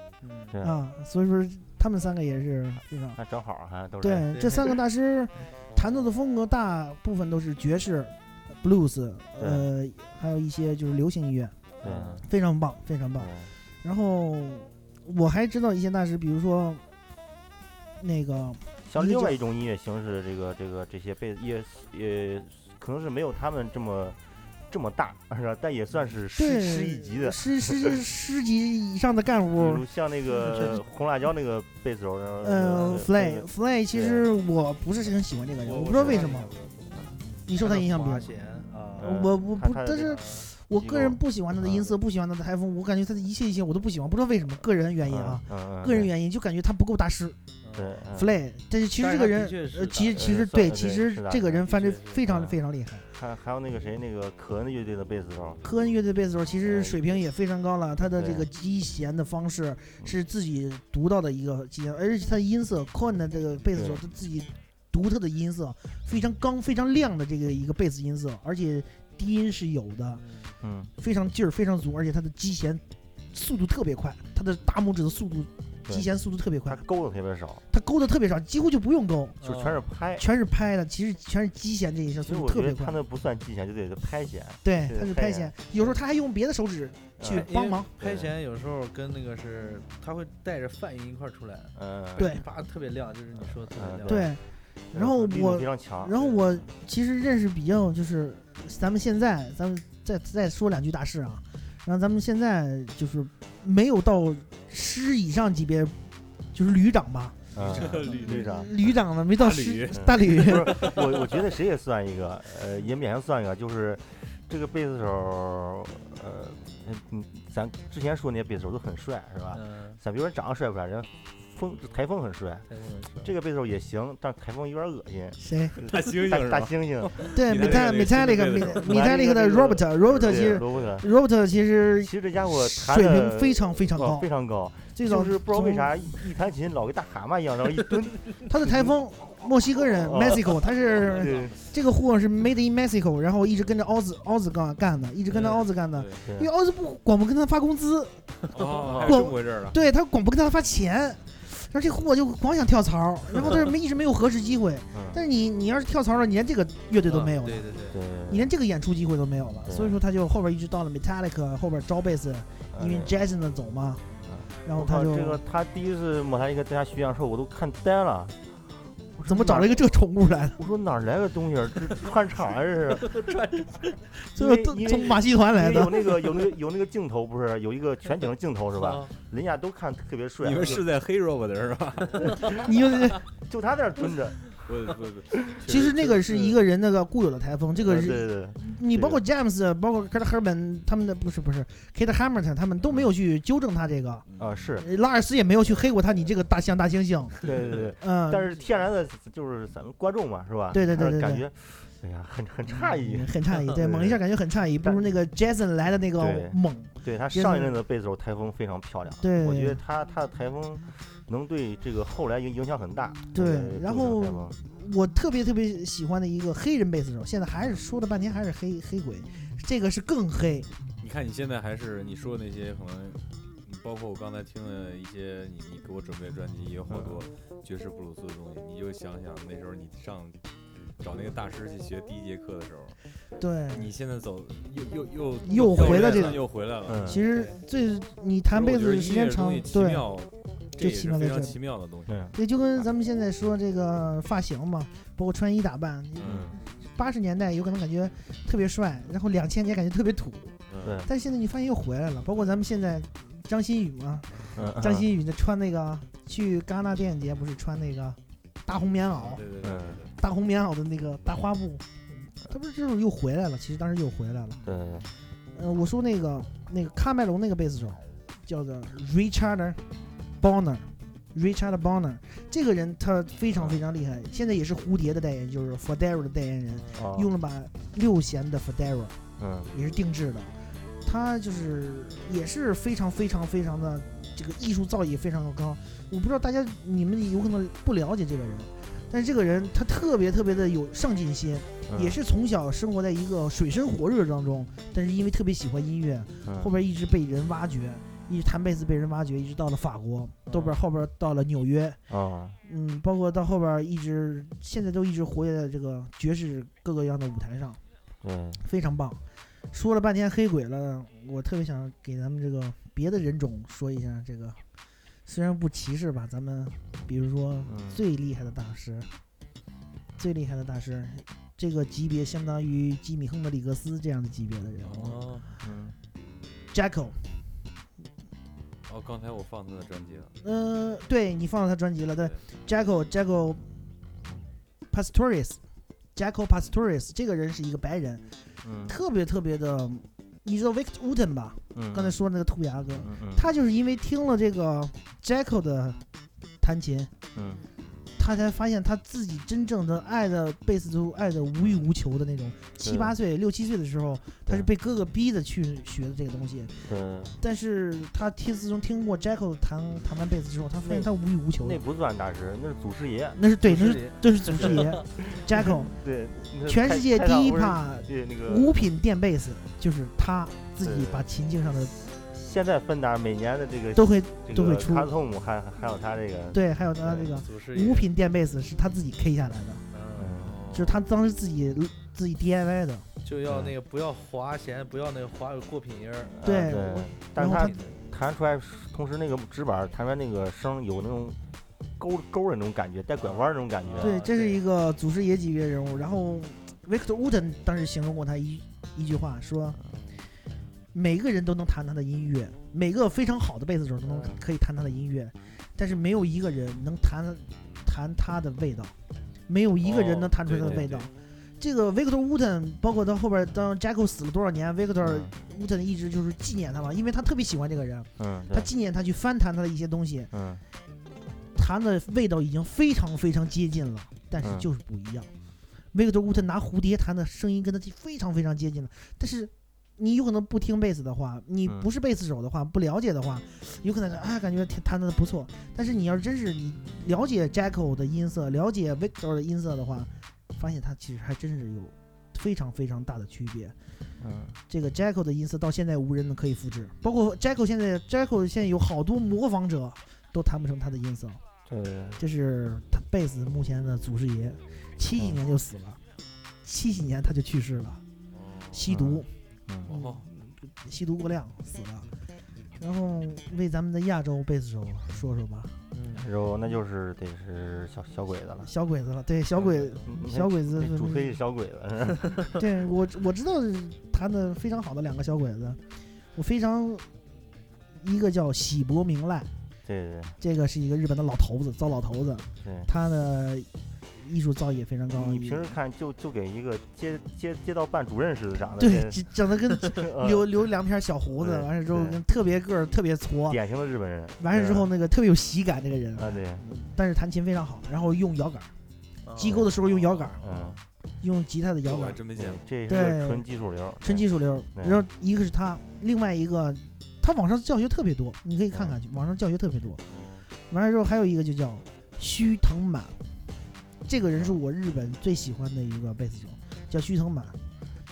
嗯对啊，所以说他们三个也是非常那正好儿还都是对对这三个大 嗯师弹奏的风格大部分都是爵士、blues，呃，还有一些就是流行音乐，对非常棒，非常棒。对然后我还知道一些大师，比如说那个像一另个叫外一种音乐形式的这个这个这些贝也也可能是没有他们这么这么大，是吧？但也算是师对师一级的，师师 师师级以上的干比部，如像那个红辣椒那个贝斯手，然后呃那个，Fly Fly，其对实我不是很喜欢这个人，我不知道为什么，你受他影响比较滑。弦啊，嗯嗯我我他不，他的但这是个我肌个人肉不喜欢他的音啊色，不喜欢他的台风，我感觉他的一切一切我都不喜欢，不知道为什么，个人原因啊，，嗯嗯嗯，个人对原因就感觉他不够大师。嗯，对嗯 Fly，但是其实但是这个他的人确，是呃，大其师其实算对，是其对实是大这个师人的犯罪确是非常嗯非常厉害。还还有那个谁，那个可恩乐队的贝斯手，科恩乐队贝斯手其实嗯水平也非常高了，他的这对嗯个击弦的方式是自己独到的一个击弦，而且他的音色科恩的这个贝斯手对他自己独特的音色，非常刚、非常亮的这个一个贝斯音色，而且低音是有的，嗯，非常劲儿非常足，而且他的击弦速度特别快，他的大拇指的速度对击弦速度特别他快，勾的特别少，他勾的特别少，几乎就不用勾，就全嗯是拍。全是拍的，其实全是击弦这一声其速实度我啊特觉别得他快，那不算击弦，就得是拍弦，对，对他是拍拍弦弦，有时候他还用别的手指去嗯帮忙。拍弦有时候跟那个是，它会带着泛音一块儿出来，嗯，对叭特别亮，就是你说的特别亮，对对，然后呃力度我非常强，然后我其实认识比较就是咱们现在，咱们再再说两句大事啊。然后咱们现在就是没有到师以上级别，就是旅长吧，嗯绿队长，旅长呢没到大师旅大旅，我我觉得谁也算一个，呃，也勉强算一个，就是这个贝斯手，呃，嗯，咱之前说那些贝斯手都很帅，是吧？嗯，咱别说长得帅不帅，人家风台风很帅，太不能说，这个贝斯手也行，但台风有点恶心。谁？大猩猩大是大吧？猩 猩， 对你的那个那个 Metallica 那个那个 Metallica Metallica 的那个 Robert Robert 其对实罗伯特， Robert 其实其实这家伙弹水得平非常非常哇高非常高，最早就是不知道为从啥一一弹琴老跟大蛤蟆一样， 然后一蹲，他的台风墨西哥人哦 Mexico，他是对这个货是 Made in Mexico，然后一直跟着奥子奥子干干的，一直跟着嗯奥子干的，因对为奥子不光不跟他发工资，哦，还有这么回事儿了。对他光不跟他发钱，然后这货就光想跳槽，然后但是没一直没有合适机会。嗯但是你你要是跳槽了，你连这个乐队都没有嗯了，对哦对对，对，你连这个演出机会都没有了，所以说他就后边一直到了 Metallica 后边招贝斯，因为嗯 Jason 的走嘛，然后啊我他靠就这个他第一次抹他一个在家学演的时候，我都看呆了。我说怎么找了一哪个儿？这个宠物来的，我说哪儿来个东西儿？这串场啊这是？最后因为都因为从马戏团 来因为有的。那个有那个有那个镜头不是有一个全景的镜头是吧？啊？人家都看特别帅，你们就是在黑 robot 是吧？你就就他在那儿蹲着。我我 其实那个是一个人那个固有的台风，这个嗯是对对对你这包个括 James，包括 Kurt Herman 他们的不是不是 Kate Hamilton 他们都没有去纠正他这个。嗯啊是，呃拉尔斯也没有去黑过他，你这个大象大猩猩，对对对。 嗯，但是天然的就是咱们观众嘛是吧？对对对他对对感觉哎呀很很诧异嗯。很诧异，对，对猛一下感觉很诧异，不但如那个 Jason 来的那个对猛，对他也上是一任的贝斯手台风非常漂亮，啊对我觉得他他的台风能对这个后来影影响很大。对呃然这个后台风我特别特别喜欢的一个黑人贝斯手，现在还是说了半天还是黑黑鬼，这个是更黑，你看你现在还是你说的那些可能，你包括我刚才听了一些你你给我准备的专辑，也有好多爵士布鲁斯的东西。你就想想那时候你上找那个大师去学第一节课的时候，对，嗯你现在走又又又又回到了这个又回来了。嗯，其实最你弹贝斯的时间其实我觉得音乐这长东西，奇对妙这就也奇是妙在非这常里。奇妙的东西。嗯对，就跟咱们现在说这个发型嘛，包括穿衣打扮，嗯八十年代有可能感觉特别帅，然后两千年感觉特别土，对嗯，但是现在你发现又回来了，包括咱们现在张馨予嘛，嗯，张馨予那穿那个去戛纳电影节不是穿那个大红棉袄，对对对对对。大红棉袄的那个大花布，他不是这种又回来了，其实当时又回来了。对对对，呃，我说那个那个喀麦隆那个贝斯手叫做 Richard Bonner。Richard Bonner 这个人他非常非常厉害，现在也是蝴蝶的代言人，就是 Fodera 的代言人，哦用了把六弦的 Fodera，嗯也是定制的。他就是也是非常非常非常的这个艺术造诣非常的高。我不知道大家你们有可能不了解这个人，但是这个人他特别特别的有上进心，嗯也是从小生活在一个水深火热当中，但是因为特别喜欢音乐，嗯后边一直被人挖掘，一直弹贝斯被人挖掘，一直到了法国，嗯到边后边到了纽约，哦嗯，包括到后边一直现在都一直活跃在这个爵士各个样的舞台上。对非常棒。说了半天黑鬼了，我特别想给咱们这个别的人种说一下这个，虽然不歧视吧，咱们比如说嗯最厉害的大师，最厉害的大师，这个级别相当于吉米·亨德里克斯这样的级别的人物哦嗯 j a c k o 哦，刚才我放他的专辑了。嗯、呃，对你放到他专辑了，对对 j a c k o j a c k o Pastorius。j a c k o Pastorius 这个人是一个白人，嗯特别特别的，你知道 Victor Wooten 吧？嗯，刚才说的那个兔牙哥，嗯嗯他就是因为听了这个 Jacko 的弹琴，嗯他才发现他自己真正的爱的贝斯都爱的无欲无求的那种。七八岁、六七岁的时候，他是被哥哥逼着去学的这个东西。对，但是他听自从听过 Jacko 弹弹完贝斯之后，他发现他无欲无求那了。不算大师，那是祖师爷。那是对，那是是这是祖 师爷 Jacko，对，那是全开世界开第场一不是趴对那个五品电贝斯，就是他自己把琴颈上的现在芬达每年的这个都会这都会个出卡特姆还还有他这个，对，还有他这个祖师爷五，品电贝斯是他自己 K 下来的。嗯，哦就是他当时自己自己 DIY 的，就嗯要那个不要滑弦，不要那个滑过品音儿，啊对对我，但是然后他他弹出来，同时那个纸板弹出来那个声有那种勾勾的那种感觉，带拐弯儿那种感觉。对，这是对一个祖师爷级别人物。然后 Victor Wooten 当时形容过他一一句话，说每个人都能弹他的音乐，每个非常好的贝斯手都能嗯可以弹他的音乐，但是没有一个人能弹弹他的味道，没有一个人哦能弹出来对他的对味道对。这个 Victor Wooten，包括到后边当 Jacko 死了多少年，Victor 嗯 Wooten 一直就是纪念他嘛，因为他特别喜欢这个人，嗯，他对，纪念他去翻弹他的一些东西。嗯，它的味道已经非常非常接近了，但是嗯就是不一样。Victor Wooten 拿蝴蝶弹的声音跟他非常非常接近了，但是你有可能不听贝斯的话，你嗯不是贝斯手的话，不了解的话，有可能啊感觉弹弹的不错，但是你要真是你了解 Jacko 的音色，了解 Victor 的音色的话，发现他其实还真是有非常非常大的区别。嗯，这个 Jacko 的音色到现在无人能可以复制，包括 Jacko 现在 Jacko 现在有好多模仿者都弹不成他的音色。对对，对这是他贝斯目前的祖师爷，嗯七几年就死了，七几年他就去世了，吸毒，嗯，哦吸毒过量死了。然后为咱们的亚洲贝斯手说说吧，嗯然后那就是得是小小鬼子了。小鬼子了，对小鬼嗯你看小鬼子这主推是小鬼子， 是吧 对我我知道弹的非常好的两个小鬼子，我非常一个叫喜伯明赖，对对这个是一个日本的老头子，糟老头子，对。他的艺术造诣非常高。你平时看就就给一个街街街道办主任似的长得，对长得跟这呃留留两片小胡子，对完事之后对跟特别个儿特别矬，典型的日本人。完事之后那个特别有喜感这个人嗯，啊，对，但是弹琴非常好，然后用摇杆，击构鼓的时候用摇杆，嗯，用吉他的啊这摇我还杆，真没见对过。这是对个纯技术流，纯技术流。对然后一个是他，另外一个他网上教学特别多，你可以嗯看看去，网上教学特别多。完了之后还有一个就叫须藤满，这个人嗯是我日本最喜欢的一个贝斯手，叫须藤满。